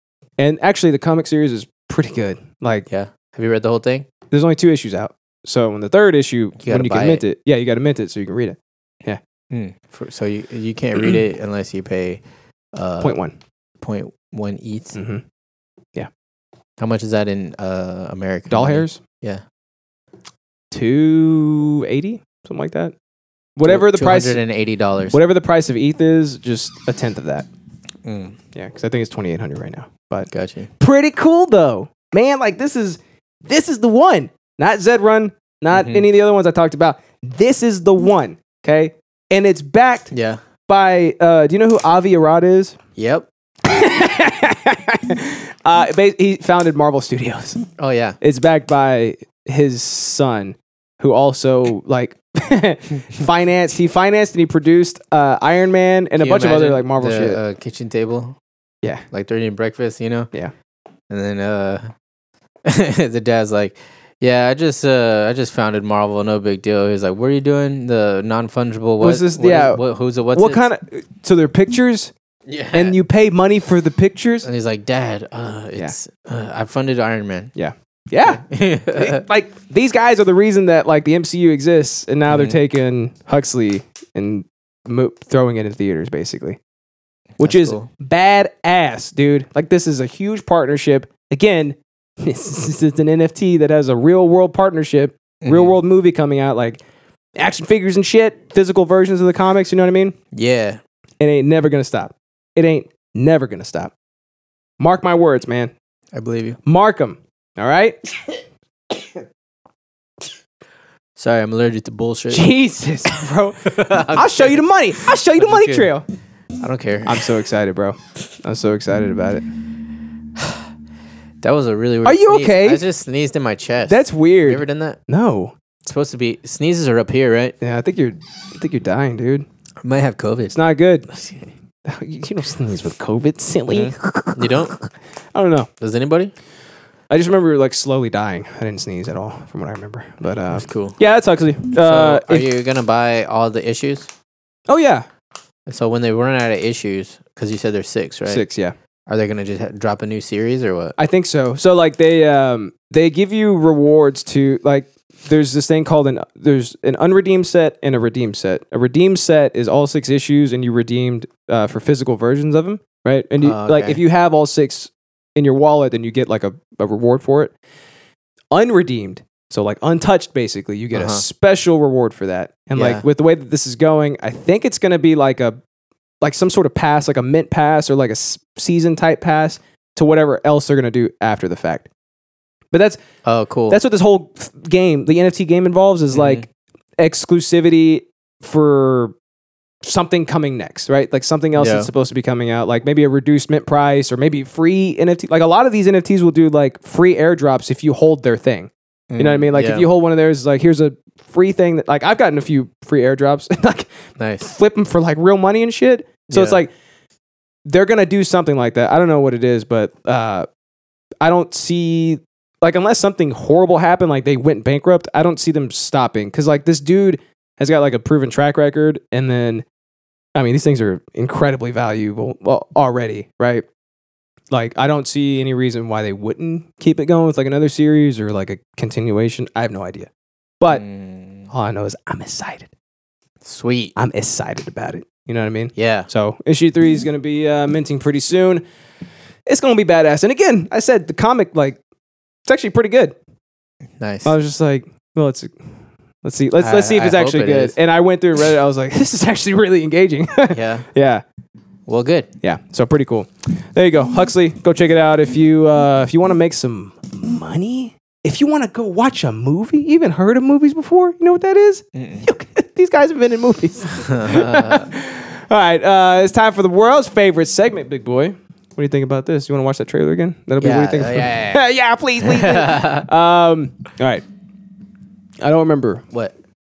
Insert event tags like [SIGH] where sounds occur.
And actually the comic series is pretty good. Like yeah. Have you read the whole thing? there's only two issues out. So when the third issue, gotta when you buy can mint it. yeah, you got to mint it so you can read it. Mm. For, so you you can't read it unless you pay uh, Point one. point one ETH. Mm-hmm. How much is that in uh, America? Doll hairs, Yeah. two eighty, something like that. Whatever the price, Two hundred and eighty dollars. whatever the price of ETH is, just a tenth of that. Mm, Yeah, because I think it's twenty eight hundred right now. But got you. pretty cool though, man. Like this is this is the one. Not Zed Run, not Mhm. any of the other ones I talked about. This is the one. Okay, and it's backed Yeah. by. Uh, do you know who Avi [LAUGHS] Arad is? Yep. uh, ba- he founded Marvel Studios. Oh yeah. It's backed by his son, who also like [LAUGHS] financed. He financed and he produced uh, Iron Man Can and a you bunch of other imagine like Marvel the, shit. Uh, kitchen table. Yeah. Like they're eating breakfast, you know. Yeah. And then uh, [LAUGHS] the dad's like, "Yeah, I just uh, I just founded Marvel. No big deal." He's like, "What are you doing? The non fungible what? What's this- what is- yeah. what, who's it? What's what it?" kind of? So they're pictures, [LAUGHS] Yeah. and you pay money for the pictures. And he's like, "Dad, uh, it's uh, I funded Iron Man." [LAUGHS] Yeah, It- like these guys are the reason that like the MCU exists, and now they're Mhm. taking Huxley and mo- throwing it in theaters, basically, which That's is cool. badass, dude. Like this is a huge partnership. Again, [LAUGHS] this is an NFT that has a real world partnership, real Mhm. world movie coming out, like action figures and shit, physical versions of the comics. You know what I mean? Yeah. It ain't never gonna stop. It ain't never gonna stop. Mark my words, man. I believe you. Mark them. [LAUGHS] All right. Sorry, I'm allergic to bullshit. [LAUGHS] Jesus, bro. I'll show you the money. I'll show you the money kidding. trail. I don't care. I'm so excited, bro. I'm so excited about it. That was a really. Weird Are you sneeze. okay? I just sneezed in my chest. That's you ever weird. done that? No. It's supposed to be sneezes are up here, right? Yeah, I think you're. I think you're dying, dude. I might have COVID. It's not good. You don't sneeze with COVID, silly. you don't? [LAUGHS] I don't know. Does anybody? I just remember like slowly dying. I didn't sneeze at all, from what I remember. But uh, That's cool. yeah, that's Huxley. Uh, so are if- you gonna buy all the issues? oh yeah, So when they run out of issues, because you said there's six, right? six. Yeah, Are they gonna just ha- drop a new series or what? I think so. So like they um they give you rewards to like there's this thing called an there's an unredeemed set and a redeemed set. A redeemed set is all six issues and you redeemed uh, for physical versions of them, right? And you Oh, like okay. if you have all six in your wallet, then you get like a, a reward for it. Unredeemed, so like untouched, basically, you get a Uh-huh. special reward for that. And Yeah. like with the way that this is going, I think it's going to be like a like some sort of pass, like a mint pass or like a s- season type pass to whatever else they're going to do after the fact. But that's Oh, cool. that's what this whole f- game, the NFT game involves is Mhm. like exclusivity for something coming next, right? Like something else Yeah. that's supposed to be coming out, like maybe a reduced mint price or maybe free NFT. Like a lot of these NFTs will do like free airdrops if you hold their thing. You know what I mean? Like if you hold one of theirs, it's like here's a free thing that like I've gotten a few free airdrops, [LAUGHS] like [LAUGHS] nice. flip them for like real money and shit. So it's Yeah. like they're gonna do something like that. I don't know what it is, but uh, I don't see like unless something horrible happened, like they went bankrupt. I don't see them stopping because like this dude has got like a proven track record, and then I mean these things are incredibly valuable well, already, right? Like I don't see any reason why they wouldn't keep it going with like another series or like a continuation. I have no idea, but Mm, all I know is I'm excited. sweet. I'm excited about it. You know what I mean? Yeah. So issue three is going to be uh, minting pretty soon. It's going to be badass. And again, I said the comic like it's actually pretty good. Nice. I was just like, well, it's let's see, let's let's I- see if I it's hope actually it good. is. And I went through and read it. I was like, [LAUGHS] this is actually really engaging. [LAUGHS] yeah. yeah, Well, good. yeah. So pretty cool. There you go, Huxley. Go check it out if you uh, if you want to make some money. If you want to go watch a movie, you even heard of movies before? You know what that is? [LAUGHS] These guys have been [LAUGHS] in movies. [LAUGHS] All right, uh, it's time for the world's favorite segment, big boy. What do you think about this? You want to watch that trailer again? That'll be [LAUGHS] what Yeah, you think. uh, [LAUGHS] yeah, yeah, [LAUGHS] yeah, please, please. please. um, all right. I don't remember What?